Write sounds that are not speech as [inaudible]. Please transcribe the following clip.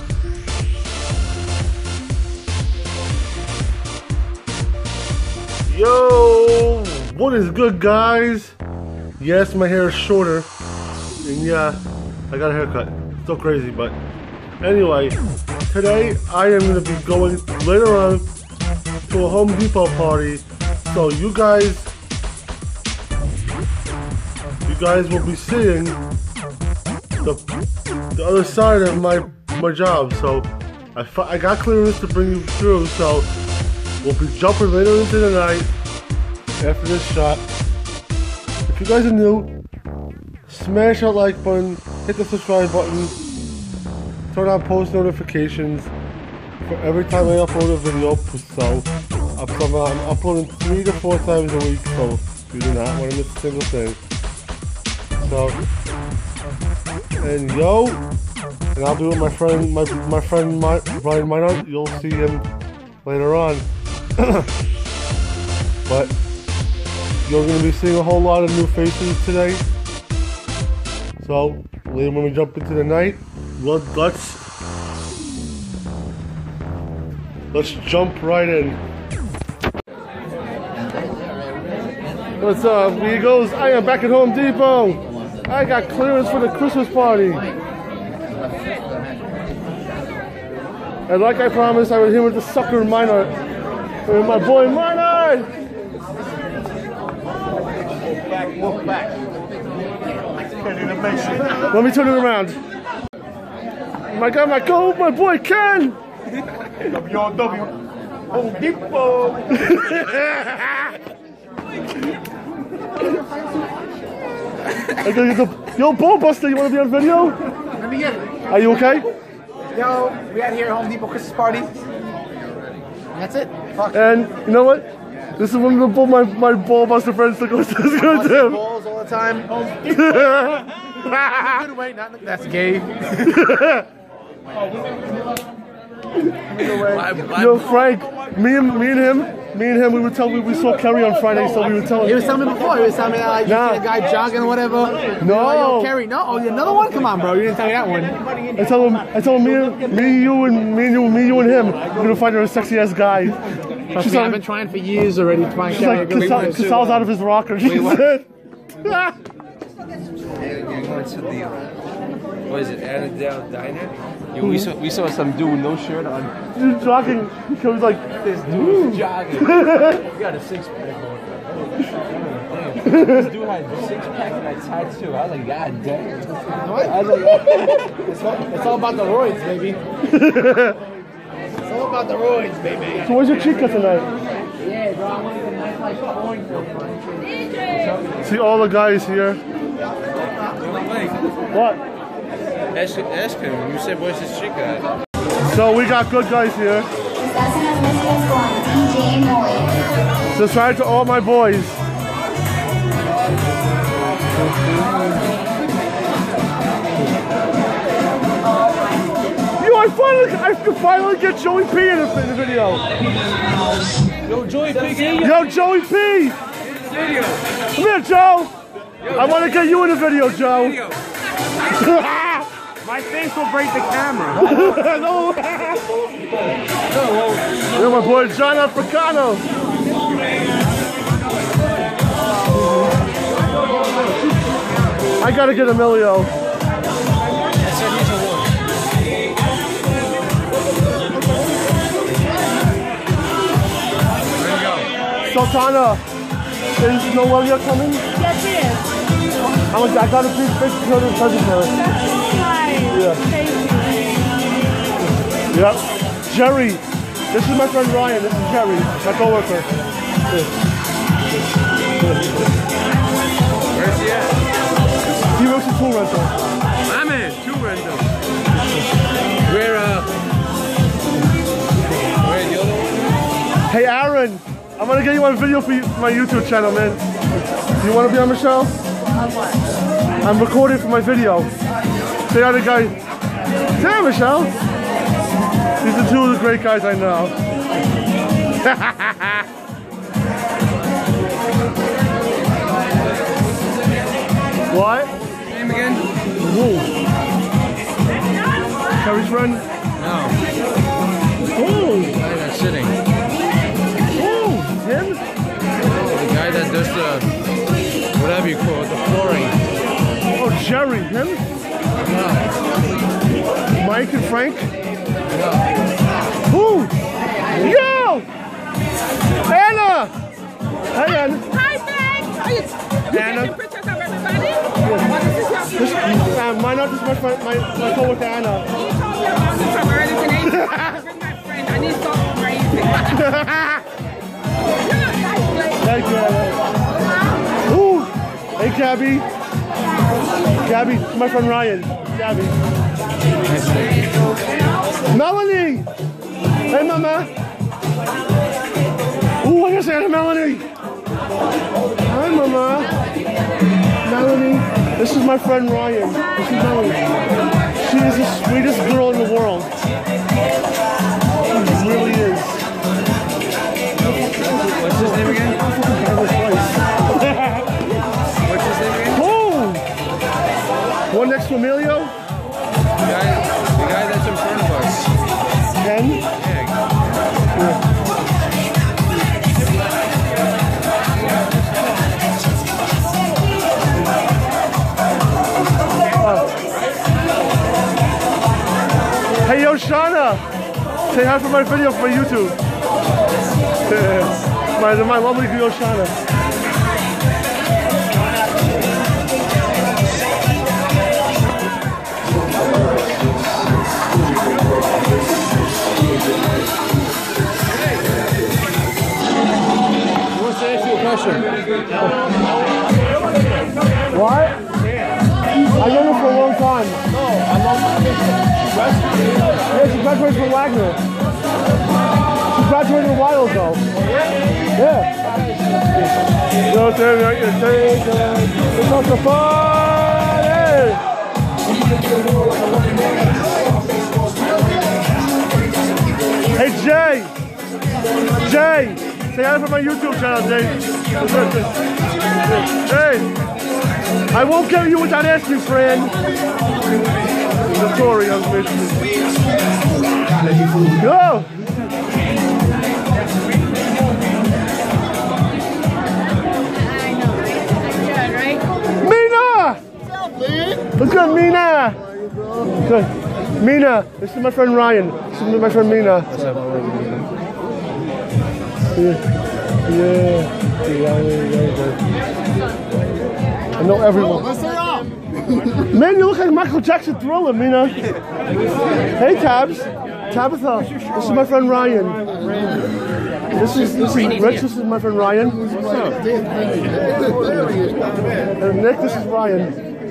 Yo, what is good, guys? Yes, my hair is shorter, and yeah, I got a haircut. So crazy, but anyway, today I am gonna be going later on to a Home Depot party. So you guys, you guys will be seeing the the other side of my my job. So I I got clearance to bring you through. So we'll be jumping later into the night after this shot. If you guys are new, smash that like button, hit the subscribe button, turn on post notifications for every time I upload a video. So I'm, I'm uploading three to four times a week, so you do not want to miss a single thing. So, and yo, and I'll be with my friend, my my friend my, Ryan Mienert. You'll see him later on. [coughs] but you're gonna be seeing a whole lot of new faces today. So later when we jump into the night, let, let's let's jump right in. What's up, amigos? I am back at Home Depot. I got clearance for the Christmas party. And like I promised, I was here with the sucker Minor. With my boy Minor! Walk back. Let me turn it around. My God, my go, my boy Ken! WW. Home Depot. [laughs] I gotta the, yo, Ball Buster, you wanna be on video? Let me get it. Are you okay? Yo, we had here Home Depot Christmas party. That's it. Fuck. And you know what? This is one of the my, my Ball Buster friends to go to. balls all the time. [laughs] Good way, not that's gay. [laughs] Oh, yo, Frank, me and me and him, me and him, we would tell we, we saw Kerry on Friday, so we would tell him. He was telling me before. He was telling me that like, you Nah. see a guy jogging or whatever. No. Yo, Kerry, no. Oh, another one? Come on, bro. You didn't tell me that one. I tell him, I tell him, me, and- me, you, and me, you, me, you, and him, we're gonna find her a sexy ass guy. Trust She's me, on- I've been trying for years already to find She's Kerry. like, a good Casale, one. Casale's out of his rocker. She what? said. [laughs] what is it, Annandale Diner? Yo, we saw we saw some dude with no shirt on. He's jogging. He was like, This dude was jogging. [laughs] he got a six pack on. This dude had six pack and a tattoo. I was like, God damn. I was like, It's all, it's all about the roids, baby. [laughs] it's all about the roids, baby. so where's your chica tonight? Yeah, bro. I wanted a nice like going for See all the guys here. What? Ask, ask him. You said, where's his chick at? So we got good guys here. Estás en las mezclas con DJ Moy. Subscribe to all my boys. Yo, I finally, I could finally get Joey P in the, in the video. Yo, Joey Piggy. Yo, Joey P! Come here, Joe! I want to get you in the video, Joe. [laughs] My face will break the camera. [laughs] no. Yo, my boy John Africano. I gotta get Emilio. Sultana, is Noelia coming? Yes, it is. I, was, I got a big big children's present for her. Hi. Yeah. Yep. Jerry. This is my friend Ryan. This is Jerry, my coworker. Where's he at? He works at tool rental. My man, two rental. Where, uh, where the other one? Hey Aaron, I'm gonna get you on video for, you, for my YouTube channel, man. Do you want to be on Michelle? I'm recording for my video. Say hi to guy. Hi, Michelle. These are two of the great guys I know. [laughs] what? Name again? Ooh. Carrie's friend? No, Ooh. the guy that's sitting. Ooh. Him? The guy that does the whatever you call it, the flooring. Oh, Jerry. Him? Mike and Frank? Ooh. Yo! Anna! Hey, Anna. Hi, you Anna. pictures of everybody? This is your friend? uh, my, not, this is my, my, my coworker Anna. You told me about this from early today. Bring my friend. I need something crazy. You're a nice lady. Thank you, Anna. Ooh. Hey, Gabby. Gabby, my friend Ryan. Gabby. Melanie! Hey, Mama! Ooh, I gotta Melanie! Hi, Mama! Melanie, this is my friend Ryan. This is Melanie. She is the sweetest girl in the world. Shauna! Say hi for my video for my YouTube. [laughs] my, my lovely girl, Shauna. He wants to ask you a question. What? I know her for a long time. No, I love she graduated from Wagner. She graduated a while ago. Yeah. It's not the fun. Hey, Jay. Jay. Say hi for my YouTube channel, Jay. Hey. I won't get you without asking, friend. Notorious mission. Go! Mina! Look good, Mina! Good. Mina, this is my friend Ryan. This is my friend Mina. Yeah, yeah, yeah. I know everyone. Man, you look like Michael Jackson Thriller, Mina. Hey, Tabs. Tabitha. This is my friend Ryan. This is this is Rich. This is my friend Ryan. And Nick, this is Ryan.